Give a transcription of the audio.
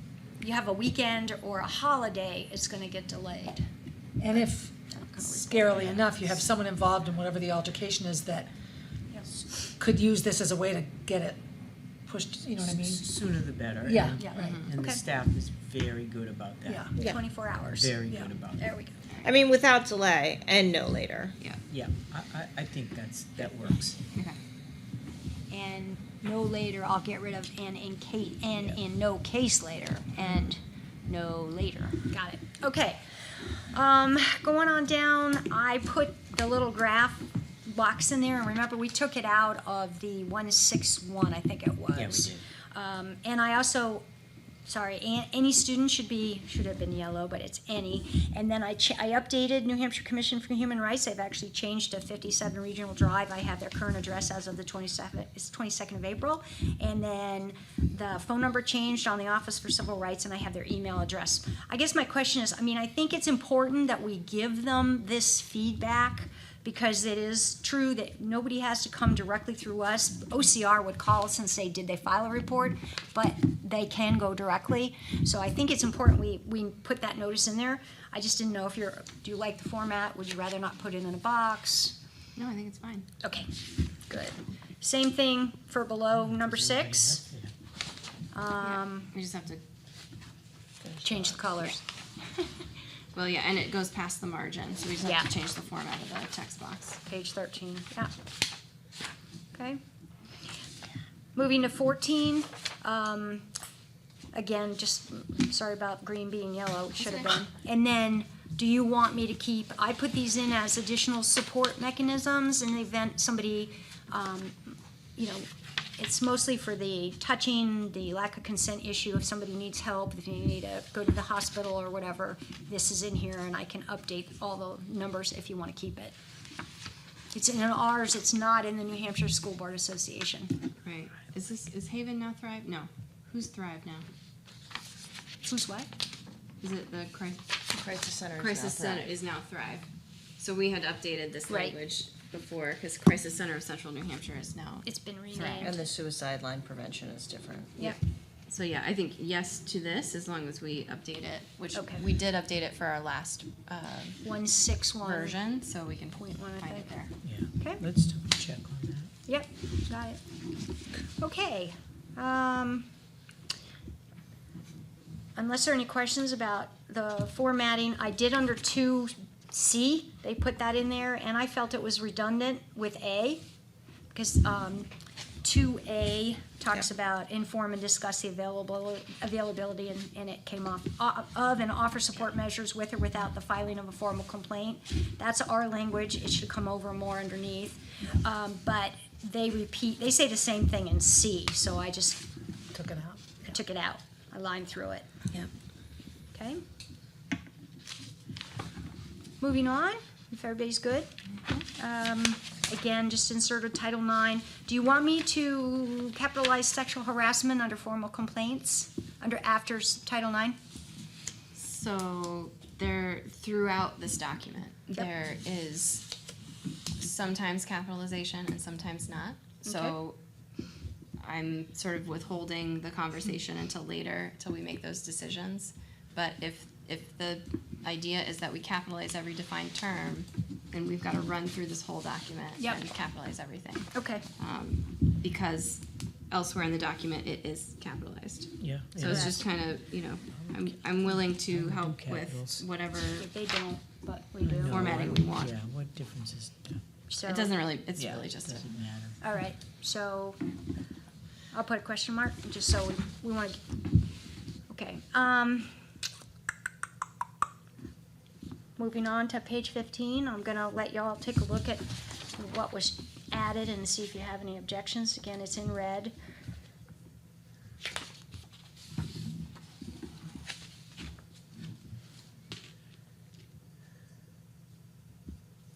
you have a weekend or a holiday, it's gonna get delayed. And if, Not gonna work. scarily enough, you have someone involved in whatever the altercation is that Yes. could use this as a way to get it pushed, you know what I mean? Sooner the better. Yeah, and- Yeah. right, And Okay. the staff is very good about that. yeah. Yeah. Twenty-four hours. Very Yeah. good about There that. we go. I mean, without delay and no later. Yeah, I, I, I think that's, that works. Okay. And no later, I'll get rid of and in case, and in no case later, and no later. Got it. Okay. Um, going on down, I put the little graph box in there, and remember, we took it out of the one six one, I think it was. Yeah, we did. Um, and I also, sorry, a- any student should be, should have been yellow, but it's any. And then I, ch- I updated New Hampshire Commission for Human Rights. I've actually changed to 57 Regional Drive. I have their current address as of the 27th, it's 22nd of April. And then the phone number changed on the Office for Civil Rights, and I have their email address. I guess my question is, I mean, I think it's important that we give them this feedback because it is true that nobody has to come directly through us. OCR would call us and say, did they file a report? But they can go directly. So I think it's important we, we put that notice in there. I just didn't know if you're, do you like the format? Would you rather not put it in a box? No, I think it's fine. Okay, good. Same thing for below number six, Yeah. Um. We just have to, change the colors. well, yeah, and it goes past the margin, so we just have to Yeah. change the format of the text box. page thirteen, yeah. Okay. Moving to fourteen, um, again, just, mm, sorry about green being yellow, it should have okay. been. And then, do you want me to keep, I put these in as additional support mechanisms in the event somebody, um, you know, it's mostly for the touching, the lack of consent issue, if somebody needs help, if you need to go to the hospital or whatever, this is in here and I can update all the numbers if you wanna keep it. It's in ours, it's not in the New Hampshire School Board Association. Right. Is this, is Haven now Thrive? No. Who's Thrive now? Who's what? Is it the cri- Crisis center. Crisis Center is now Thrive? So we had updated this Right. language before, because Crisis Center of Central New Hampshire is now. It's been renamed. And the suicide line prevention is different. Yep, So yeah, I think yes to this, as long as we update it, which Okay. we did update it for our last uh, one six one. version, so we can Point one, I find it think. there. Yeah. Okay. Let's double check on that. Yep, got it. Okay, um, unless there are any questions about the formatting, I did under two C, they put that in there, and I felt it was redundant with A, because, um, two A talks about inform and discuss the available, availability, and, and it came off, o- of and offer support measures with or without the filing of a formal complaint. That's our language, it should come over more underneath, um, but they repeat, they say the same thing in C, so I just Took it out. took it out. I lined through it. Yep. Okay. Moving on, if everybody's good. Um, again, just inserted Title IX. Do you want me to capitalize sexual harassment under formal complaints, under after s- Title IX? So there, throughout this document, there is sometimes capitalization and sometimes not. So I'm sort of withholding the conversation until later, till we make those decisions. But if, if the idea is that we capitalize every defined term, then we've got to run through this whole document Yep. and capitalize everything. Okay, Um, because elsewhere in the document, it is capitalized. Yeah. So yeah. it's just kind of, you know, I'm, I'm willing to do help capitals. with whatever, If they don't, but we do. No, formatting what- we want. Yeah, what difference is? So, Mm-hmm. it doesn't really, it's yeah, really it just a. Doesn't matter. All right, so I'll put a question mark, just so we, we want to, okay. um, Moving on to page fifteen, I'm gonna let y'all take a look at what was added and see if you have any objections. Again, it's in red.